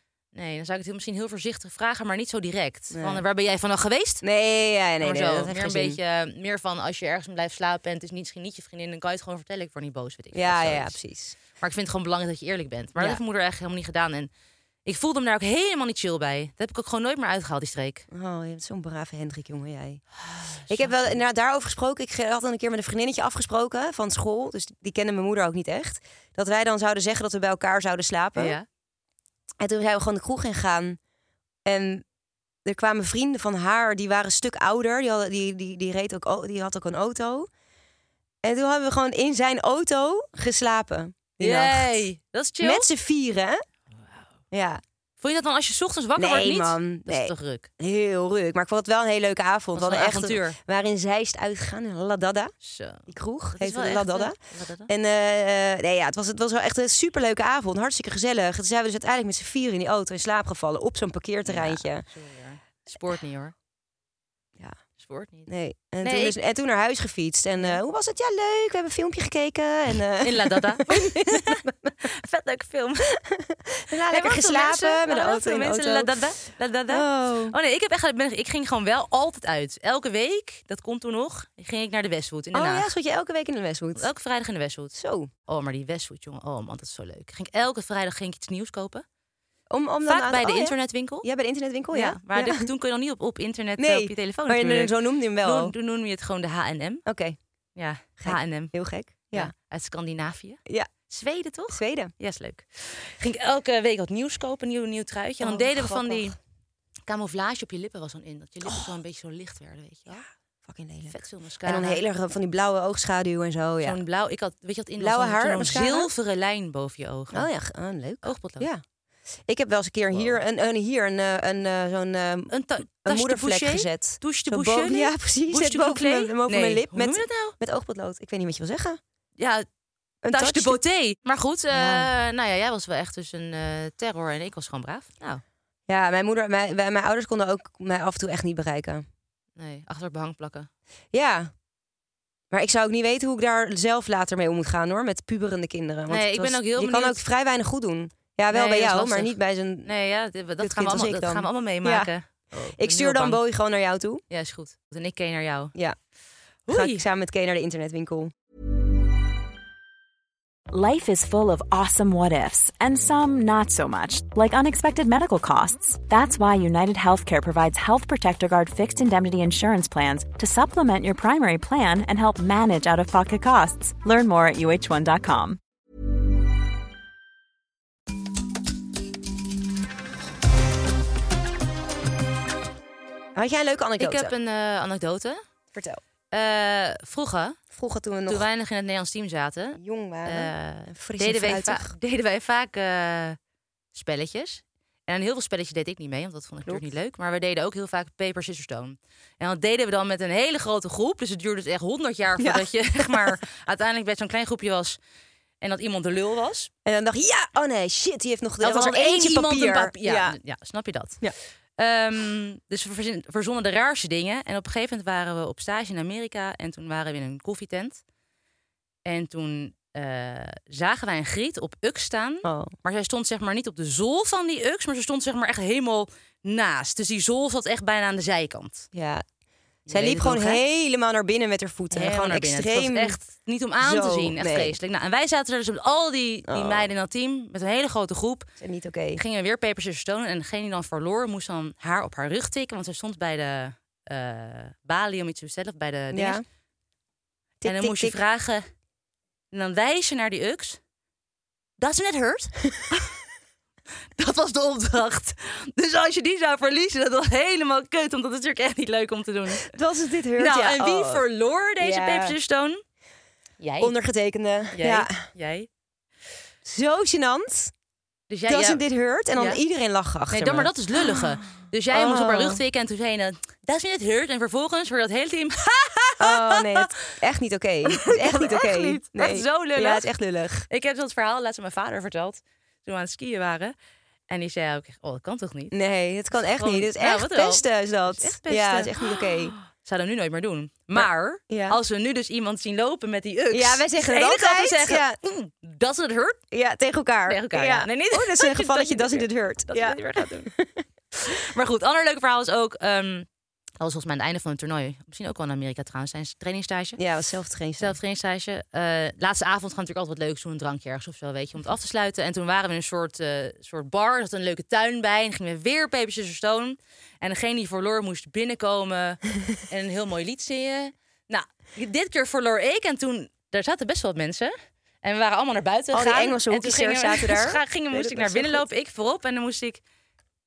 Nee, dan zou ik het heel- misschien heel voorzichtig vragen, maar niet zo direct. Nee. Van, waar ben jij vanaf geweest? Nee, ja, nee, nee. maar nee, zo, dat heeft meer geen een zin. beetje eh, meer van als je ergens blijft slapen en het is niet, misschien niet je vriendin, dan kan je het gewoon vertellen. Ik word niet boos, weet ik. Ja, of ja, zoiets. ja, precies. Maar ik vind het gewoon belangrijk dat je eerlijk bent. Maar dat Ja. heeft mijn moeder eigenlijk helemaal niet gedaan. En ik voelde hem daar ook helemaal niet chill bij. Dat heb ik ook gewoon nooit meer uitgehaald, die streek. Oh, je bent zo'n brave Hendrik, jongen, jij. Ah, ik heb wel nou, daarover gesproken. Ik had dan een keer met een vriendinnetje afgesproken van school. Dus die kende mijn moeder ook niet echt. Dat wij dan zouden zeggen dat we bij elkaar zouden slapen. Ja. En toen zijn we gewoon de kroeg ingegaan. En er kwamen vrienden van haar, die waren een stuk ouder. Die, hadden, die, die, die, reed ook, o- die had ook een auto. En toen hebben we gewoon in zijn auto geslapen. Die nacht. Yay. Dat is chill. Met z'n vieren. hè? Ja. Vond je dat dan als je 's ochtends wakker nee, wordt niet? man. Dat is Nee. toch ruk. Heel ruk. Maar ik vond het wel een hele leuke avond. Dat was we wel hadden een echt een- avontuur. we waren in Zeist uitgegaan, in La Dada. Zo. Die kroeg Dat is heette wel La echt, Dada. eh, La Dada. En eh, eh, nee, ja, het, was, het was wel echt een superleuke avond. Hartstikke gezellig. Toen zijn we dus uiteindelijk met z'n vieren in die auto in slaap gevallen. Op zo'n parkeerterreintje. Sorry hoor. Spoort niet hoor. Ja. Spoort niet. Nee. En, Nee, toen ik- dus- en toen naar huis gefietst. En eh, hoe was het? Ja, leuk. We hebben een filmpje gekeken. En eh, In La Dada. Vet leuke film. daarna lekker Heel veel geslapen mensen- met de heel auto veel in de mensen, auto. La, da, da, la, da, da. Oh. Oh nee, ik, heb echt, ben- ik ging gewoon wel altijd uit. Elke week, dat komt toen nog, ging ik naar de Westwood in Den Oh Haag. ja, zat je elke week in de Westwood. Elke vrijdag in de Westwood. Zo. Oh, maar die Westwood, jongen. Oh man, dat is zo leuk. Ging ik elke vrijdag ging ik iets nieuws kopen. Om, om dan Vaak aan- bij de oh, ja. internetwinkel. Ja, bij de internetwinkel, Oh ja. maar Ja. de- toen kon je nog niet op, op internet eh, Nee, op je telefoon maar je- natuurlijk. zo noemde je hem wel. Toen, toen noemde je het gewoon de H&M. Oké, Ja, Gek. H&M. heel gek. Ja. Uit Scandinavië. Ja. Zweden, toch? Zweden. Ja, is leuk. Ging ik elke week wat nieuws kopen, nieuw, nieuw truitje. En dan Oh, deden we van grappig. die camouflage op je lippen was dan in. Dat je lippen zo een beetje zo licht werden, weet je wel. Fucking lelijk. Vet veel mascara. En dan heel erg van die blauwe oogschaduw en zo, ja. Zo'n blauw, ik had, weet je wat, in Blauwe zo'n- haar, zo'n mascara? zilveren lijn boven je ogen. Oh ja, ge- oh, leuk. Oogpotlood. Ja. Ik heb wel eens een keer hier een, een, hier een, eh, een, eh, zo'n eh, Een, ta- een tache de moedervlek boucher? gezet. Douche de Zo boucher? boven- ja, precies. Bouche Net de boven bouclé? mijn, boven mijn Nee. lip Hoe noem je met, dat nou? met oogpotlood. Ik weet niet wat je wil zeggen. Ja, Een tache de touch- beauté. Maar goed, eh, Ja. nou ja, jij was wel echt dus een eh, terror en ik was gewoon braaf. Nou, Ja, mijn moeder, mijn, wij- mijn ouders konden ook mij af en toe echt niet bereiken. nee, achter het behang plakken. Ja. Maar ik zou ook niet weten hoe ik daar zelf later mee om moet gaan hoor, met puberende kinderen. Want Nee, het ik ben ook heel Je kan benieuwd- ook vrij weinig goed doen. Ja, wel Nee, bij dat is jou, maar lastig. niet bij zijn. Nee, ja, dit- dat, kind gaan, we als allemaal, ik dat gaan we dan. allemaal meemaken. Oh, ben Ik heel stuur dan bang. Bowie gewoon naar jou toe. Ja, is goed. En ik ken naar jou. Ja. ga Oei. ik samen met Kay naar de internetwinkel. Life is full of awesome what ifs and some not so much, like unexpected medical costs. That's why United Healthcare provides Health Protector Guard fixed indemnity insurance plans to supplement your primary plan and help manage out of pocket costs. Learn more at uh1.com. Had jij een leuke Ik anekdote? heb een eh, anekdote. Vertel. Eh, vroeger, Vroeger toen we nog toen wij nog in het Nederlands team zaten, jong waren. eh, fris en deden, wij fruitig. va- deden wij vaak eh, spelletjes. En aan heel veel spelletjes deed ik niet mee, want dat vond ik Klopt. natuurlijk niet leuk. Maar we deden ook heel vaak paper, scissors, stone. En dat deden we dan met een hele grote groep. Dus het duurde dus echt honderd jaar Ja. voordat je zeg maar, uiteindelijk bij zo'n klein groepje was. En dat iemand de lul was. En dan dacht ik, ja, oh nee, shit, die heeft nog de... Dat was er er één iemand een papier. Ja, Ja. ja. snap je dat? Ja. Ehm, dus we verzin- verzonnen de raarste dingen. En op een gegeven moment waren we op stage in Amerika. En toen waren we in een koffietent. En toen eh, zagen wij een griet op Ux staan. Oh. Maar zij stond zeg maar niet op de zool van die Ux. Maar ze stond zeg maar echt helemaal naast. Dus die zool zat echt bijna aan de zijkant. ja. Je Zij weet liep het gewoon nog, hè? helemaal naar binnen met haar voeten. Helemaal gewoon naar binnen. Het was extreem. echt niet om aan te Zo, zien. Echt nee. vreselijk. Nou, en wij zaten er dus met al die, die Oh. meiden in dat team. Met een hele grote groep. Niet oké. gingen we weer papers scissors stone dus en degene die dan verloor moest dan haar op haar rug tikken, want zij stond bij de eh balie om iets te bestellen of bij de dinges. Ja. en dan moest je vragen en dan wijzen naar die ux. Dat is net hurt. dat was de opdracht. Dus als je die zou verliezen, dat was helemaal kut, want dat is natuurlijk echt niet leuk om te doen. Dat is dit hurt, nou, ja. en wie Oh. verloor deze Ja. papers scissors stone? Jij. Ondergetekende. jij. Ja. jij. Zo gênant. Dus jij dat is ja. in dit hurt. En dan Ja. iedereen lachen achter Nee, dan me. maar dat is lullige. Dus jij moest op haar Oh. rug tikken en toen zei je... Dat is niet het hurt. En vervolgens voor dat hele team... Oh nee, dat is echt niet oké. Het is echt niet oké. Echt niet. Nee. Echt zo lullig. Ja, het is echt lullig. Ik heb dat verhaal laatst aan mijn vader verteld. Toen we aan het skiën waren. En die zei ook... echt, Oh, dat kan toch niet? Nee, het kan echt Gewoon- niet. Het is Nou, echt wat wel. pesten is dat. Het is echt Ja, pesten. het is echt niet oké. Zou dat nu nooit meer doen. Maar Ja. als we nu dus iemand zien lopen met die ux... Ja, wij zeggen het dat enige wat we altijd. zeggen... "Mm, Dat is het hurt. Ja, tegen elkaar. Tegen elkaar, ja. Nee, niet- Oh, dat is een gevalletje, dat dat je is dit hurt. Dat ja. is weer gaat doen. maar goed, ander leuk verhaal is ook... ehm, dat was volgens mij aan het einde van het toernooi. Misschien ook wel in Amerika trouwens. Zijn trainingstage. Ja, was zelf geen zelf trainingstage. Eh, laatste avond gaan we natuurlijk altijd wat leuks doen. Een drankje ergens of zo, weet je, om het af te sluiten. En toen waren we in een soort, eh, soort bar. Er zat een leuke tuin bij. En gingen we weer Papers, Scissors, Stone. En degene die verloor moest binnenkomen en een heel mooi lied zingen. Nou, dit keer verloor ik. En toen, daar zaten best wel wat mensen. En we waren allemaal naar buiten Al die gegaan. Engelse En toen hockeysterren gingen we- zaten daar. ga- gingen, Weet moest ik ik nog naar zo binnen goed. lopen, ik voorop. En dan moest ik...